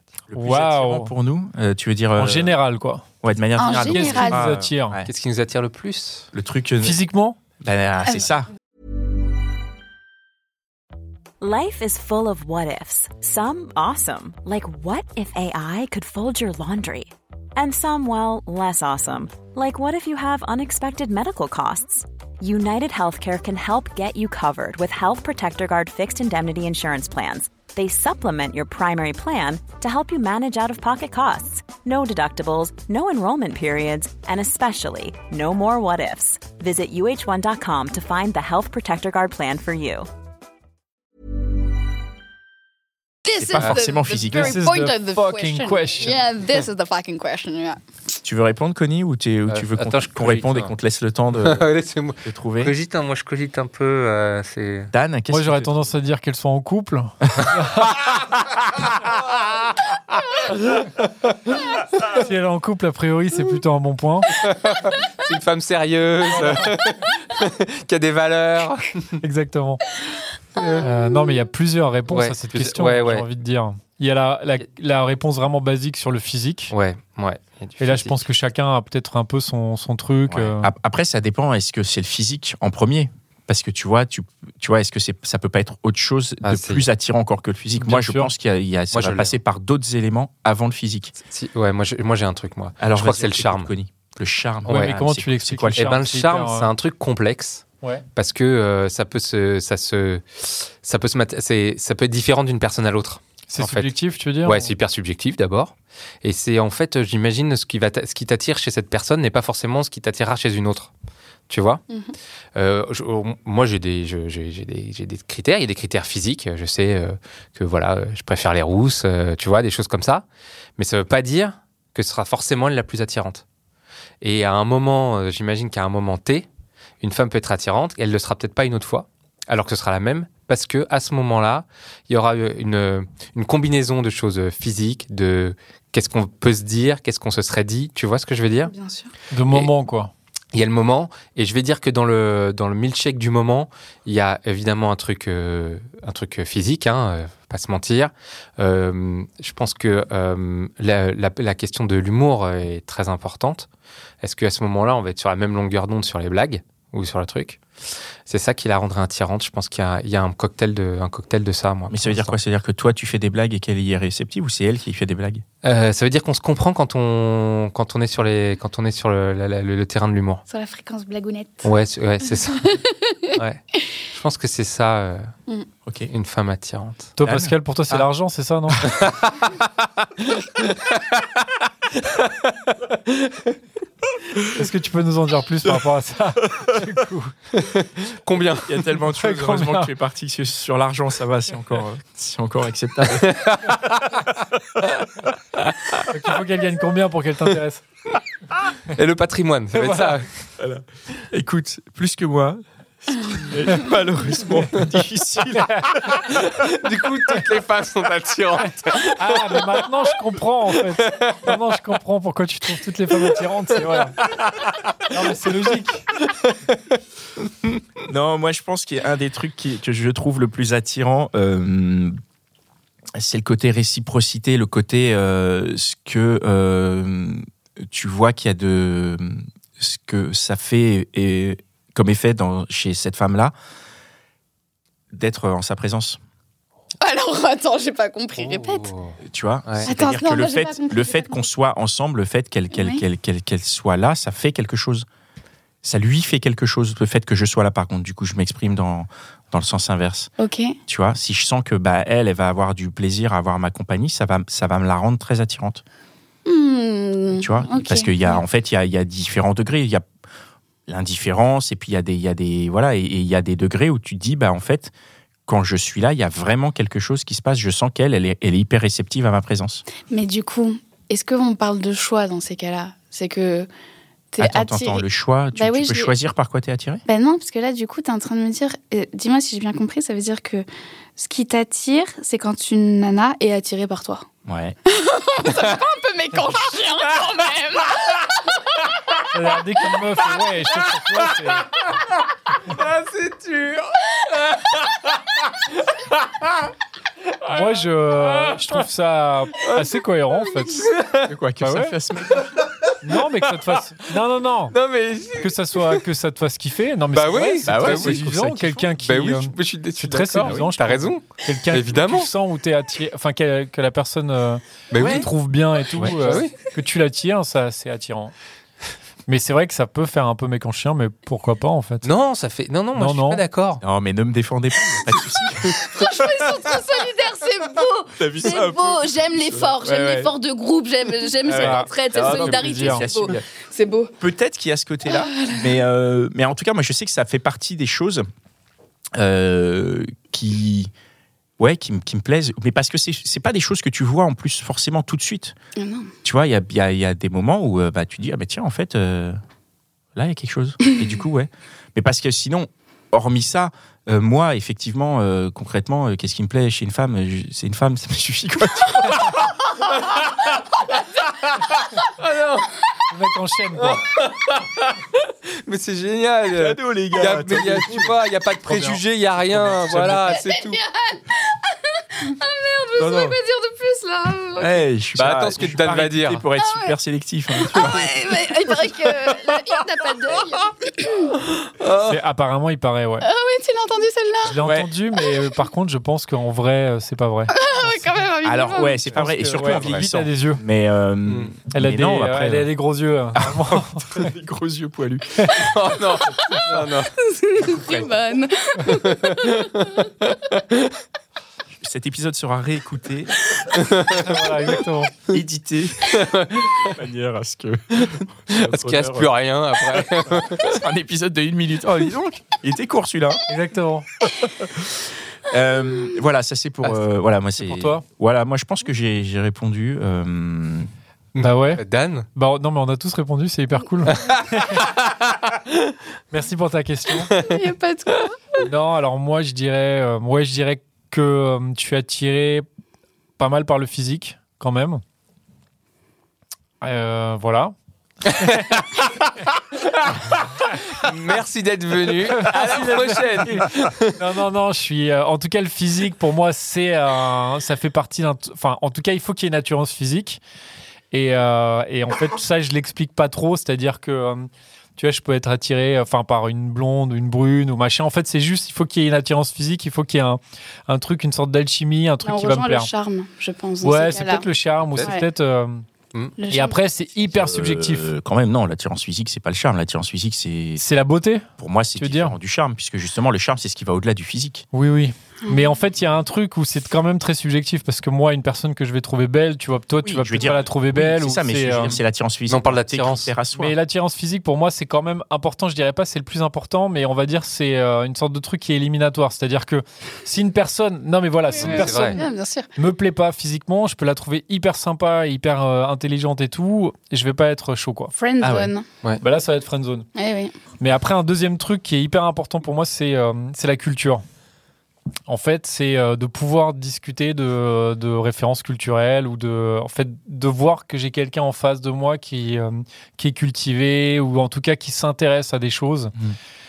Le plus Wow. attirant pour nous, euh, tu veux dire euh, En général, quoi. Ouais, de manière En générale. général. Qu'est-ce qui Ah, vous attire ouais. Qu'est-ce qui nous attire le plus Le truc, euh, Physiquement bah, c'est ça. Life is full of what ifs. Some awesome, like what if AI could fold your laundry? And some, well, less awesome, like what if you have unexpected medical costs? United Healthcare can help get you covered with Health Protector Guard fixed indemnity insurance plans. They supplement your primary plan to help you manage out of pocket costs. No deductibles, no enrollment periods, and especially no more what ifs. Visit uh1.com to find the Health Protector Guard plan for you. This pas forcément physique. This is the fucking question. Yeah, this is the fucking question. yeah. Tu veux répondre, Connie, ou, t'es- ou Euh, tu veux qu'on attends, je qu'on cogite, réponde et hein. qu'on te laisse le temps de, Laissez-moi. de trouver Cogite, hein, moi je cogite un peu. euh, c'est... Dan, qu'est-ce Moi, que j'aurais tu- tendance à dire qu'elles sont en couple. si elle est en couple, a priori, c'est plutôt un bon point. c'est une femme sérieuse, qui a des valeurs. Exactement. Euh, non, mais il y a plusieurs réponses Ouais, à cette plus- question, ouais, ouais. j'ai envie de dire. Il y a la, la- la réponse vraiment basique sur le physique. Ouais, ouais. il y a du Et là, je physique. pense que chacun a peut-être un peu son, son truc. Ouais. euh, Ap- Après, ça dépend. Est-ce que c'est le physique en premier Parce que tu vois, tu, tu vois, est-ce que c'est, ça peut pas être autre chose Ah, de c'est- plus attirant encore que le physique Bien Moi, je sûr. pense qu'il y a, il y a- ça Moi, je va l'ai. passer par d'autres éléments avant le physique. Si- ouais, moi, je- moi j'ai un truc, moi. Alors, je crois vas-y, que c'est le écoute, charme. Connie. Le charme. Ouais, mais Ah, comment c'est- tu C'est l'expliques, quoi le le Eh charme ben, le c'est charme, hyper, c'est un truc complexe. ouais. Parce que euh, ça peut se, ça se, ça peut se, mat- c'est- ça peut être différent d'une personne à l'autre. euh, C'est en fait. subjectif, tu veux dire Ouais, c'est hyper subjectif d'abord. Et c'est en fait, euh, j'imagine, ce qui, va t'a- ce qui t'attire chez cette personne n'est pas forcément ce qui t'attirera chez une autre. Tu vois Mhm. Euh, je- euh, Moi, j'ai des, je- j'ai, j'ai des, j'ai des critères. Il y a des critères physiques. Je sais euh, que voilà, euh, je préfère les rousses, euh, tu vois, des choses comme ça. Mais ça ne veut pas dire que ce sera forcément la plus attirante. Et à un moment, euh, j'imagine qu'à un moment T, une femme peut être attirante, elle ne le sera peut-être pas une autre fois, alors que ce sera la même, parce que à ce moment-là, il y aura euh, une, euh, une combinaison de choses euh, physiques, de qu'est-ce qu'on peut se dire, qu'est-ce qu'on se serait dit, tu vois ce que je veux dire Bien sûr. De moment, quoi. Il y a le moment, et je vais dire que dans le, dans le milkshake du moment, il y a évidemment un truc, euh, un truc physique, hein, euh, faut pas se mentir. Euh, je pense que euh, la, la- la question de l'humour est très importante. Est-ce qu'à ce moment-là, on va être sur la même longueur d'onde sur les blagues ou sur le truc C'est ça qui la rendrait attirante. Je pense qu'il y a, il y a un, cocktail de, un cocktail de ça, moi. Mais ça pour veut dire l'instant. quoi Ça veut dire que toi, tu fais des blagues et qu'elle y est réceptive ou c'est elle qui fait des blagues Euh, ça veut dire qu'on se comprend quand on, quand on est sur, les, quand on est sur le, la- la- le- le terrain de l'humour. Sur la fréquence blagounette. Ouais, c'est ouais, c'est ça. ouais. Je pense que c'est ça, euh, Ok. une femme attirante. Toi, Dan Pascal, pour toi, c'est Ah. l'argent, c'est ça, non Est-ce que tu peux nous en dire plus par rapport à ça du coup Combien Il y a tellement de choses. Combien Heureusement que tu es parti sur- sur l'argent, ça va, c'est encore, euh, c'est encore acceptable. Donc, Il faut qu'elle gagne combien pour qu'elle t'intéresse Et le patrimoine, ça va être ça. Écoute, plus que moi. ce qui est Malheureusement, difficile. Du coup, toutes les femmes sont attirantes. Ah, mais maintenant, je comprends, en fait. Maintenant, je comprends pourquoi tu trouves toutes les femmes attirantes, c'est vrai. Non, mais c'est logique. Non, moi je pense qu'il y a un des trucs qui- que je trouve le plus attirant, euh, c'est le côté réciprocité, le côté euh, ce que euh, tu vois qu'il y a de ce que ça fait et, comme effet dans, chez cette femme-là d'être en sa présence. Alors, attends, j'ai pas Oh. compris. Répète. Oh. Tu vois Ouais. Attends, C'est-à-dire non, que le moi, j'ai fait, pas compris, le j'ai fait pas qu'on soit ensemble, le fait qu'elle qu'elle Oui. qu'elle- qu'elle- qu'elle soit là, ça fait quelque chose. Ça lui fait quelque chose, le fait que je sois là, par contre. Du coup, je m'exprime dans, dans le sens inverse. Ok. Tu vois, si je sens que bah, elle, elle va avoir du plaisir à avoir ma compagnie, ça va, ça va me la rendre très attirante. Hmm, Tu vois ok. Parce qu'il y a, en fait, il y a, il y a différents degrés. Il y a l'indifférence et puis il y a des, il y a des, voilà, et, et il y a des degrés où tu te dis, bah, en fait, quand je suis là, il y a vraiment quelque chose qui se passe. Je sens qu'elle, elle est, elle est hyper réceptive à ma présence. Mais du coup, est-ce qu'on parle de choix dans ces cas-là C'est que t'es Attends, attends, attiré. attends, le choix, tu, Bah tu oui, peux je l'ai- choisir par quoi t'es attiré Ben non, parce que là, du coup, tu es en train de me dire, euh, dis-moi si j'ai bien compris, ça veut dire que ce qui t'attire, c'est quand une nana est attirée par toi. Ouais. Un peu mais quand chien, quand même Alors, dès qu'une meuf, est, ouais, je sais sur toi, c'est. Ah, c'est dur Ah, Moi, je, je trouve ça assez cohérent, en fait. Quoi que Bah ça ouais. fasse mal. Non, mais que ça te fasse. Non, non, non. Non, mais. Que ça soit, que ça te fasse kiffer. Non, mais Bah c'est oui, vrai, c'est bah très ouais, oui, je trouve séduisant. ça Quelqu'un qui. Bah oui, euh, je, je suis déçu. très d'accord. séduisant, je T'as trouve. raison. quelqu'un Évidemment. que tu sens ou t'es attiré, enfin que, que la personne euh, Bah te oui. Bah trouve bien et tout, Ouais. euh, Oui. que tu l'attires, ça c'est attirant. Mais c'est vrai que ça peut faire un peu mec en chien, mais pourquoi pas en fait. Non, ça fait. Non, non, moi, Non, je suis non. pas d'accord. Non, mais ne me défendez pas, y a pas de souci. Franchement, ils sont trop solidaires, c'est beau T'as vu C'est beau, j'aime l'effort, j'aime Ouais, ouais. l'effort de groupe, j'aime j'aime Ouais. cette entraide, cette Ah, non, solidarité, plaisir. c'est beau. C'est beau. Peut-être qu'il y a ce Ah côté-là, mais, euh, mais en tout cas, moi, je sais que ça fait partie des choses euh, qui, ouais, qui, me- qui me plaisent, mais parce que c'est c'est pas des choses que tu vois en plus forcément tout de suite. Ah non. Tu vois, il y a, il y a- il y a des moments où euh, bah, tu dis, ah bah tiens, en fait, euh, là, il y a quelque chose. Et du coup, ouais. Mais parce que sinon, hormis ça, euh, moi, effectivement, euh, concrètement, euh, qu'est-ce qui me plaît chez une femme Je- C'est une femme, ça me suffit, quoi. Mec en chaîne, quoi. Mais c'est génial. les Y a- mais y a- tu vois, il n'y a pas de Trop bien. préjugés, il n'y a rien. Voilà, c'est tout. Non, non. Quoi dire de plus là Ouais, je suis Bah, pas- attends ce que je suis Dan pas va réputé dire. Pour Ah être super sélectif. hein, tu vois. Eh Ouais, mais il paraît que la une n'a pas d'œil. Ah C'est- apparemment il paraît ouais. oui, tu l'as entendu celle-là Je l'ai Ouais. entendu, mais euh, par contre je pense qu'en vrai euh, c'est pas vrai. Ah ouais, quand même, un minimum. Alors ouais, c'est pas vrai. Et surtout ouais, en en vieillissant. vieillissant. Elle a des yeux. Mais, euh, Elle a, mais des, non, après, euh, elle a des gros yeux. hein. Vraiment. des gros yeux poilus. Oh non, non, non. C'est bonne. Cet épisode sera réécouté, voilà, exactement. édité, de manière à ce que Parce qu'il reste plus rien après. un épisode de une minute. Oh dis donc, il était court celui-là. Exactement. Euh, voilà, ça c'est pour Ah, euh, voilà moi c'est pour toi. Voilà, moi je pense que j'ai j'ai répondu. euh, Bah ouais. Dan Bah, non, mais on a tous répondu, c'est hyper cool. Merci pour ta question. Il n'y a pas de quoi. Non, alors moi je dirais, euh, ouais, je dirais que euh, tu es attiré pas mal par le physique quand même. Euh, voilà. Merci d'être venu. À la prochaine. Non, non, non, je suis. euh, en tout cas, le physique pour moi, c'est, un- ça fait partie d'un. Enfin, en tout cas, il faut qu'il y ait une attirance physique. Et, euh, et en fait, ça, je l'explique pas trop. C'est-à-dire que, euh, tu vois, je peux être attiré euh, enfin, par une blonde, une brune ou machin. En fait, c'est juste, il faut qu'il y ait une attirance physique, il faut qu'il y ait un, un truc, une sorte d'alchimie, un truc On qui va me rejoint le plaire. charme, je pense. dans Ouais, ces c'est cas-là. peut-être le charme ou c'est Ouais. peut-être. euh, Le Et charme. après, c'est hyper subjectif. euh, quand même, non, l'attirance physique c'est pas le charme. L'attirance physique c'est C'est la beauté pour moi c'est Tu veux différent dire du charme puisque justement le charme c'est ce qui va au-delà du physique. Oui, oui. Mm. Mais en fait, il y a un truc où c'est quand même très subjectif parce que moi, une personne que je vais trouver belle, tu vois, toi, Oui, tu vas je veux peut-être dire- pas la trouver Oui, belle. c'est ou ça, mais je veux c'est, euh, dire, c'est l'attirance physique. on parle Tes d'attirance. critères à soi. mais l'attirance physique, pour moi, c'est quand même important. Je dirais pas c'est le plus important, mais on va dire c'est euh, une sorte de truc qui est éliminatoire. C'est-à-dire que si une personne, non mais voilà, si une oui, c'est personne vrai. Ouais, bien sûr. me plaît pas physiquement, je peux la trouver hyper sympa, hyper euh, intelligente et tout, et je vais pas être chaud quoi. Ah ouais. Friendzone. Bah là, ça va être friendzone. Eh oui. Mais après, un deuxième truc qui est hyper important pour moi, c'est euh, c'est la culture. En fait, c'est euh, de pouvoir discuter de, de références culturelles ou de, en fait, de voir que j'ai quelqu'un en face de moi qui, euh, qui est cultivé ou en tout cas qui s'intéresse à des choses Mhm.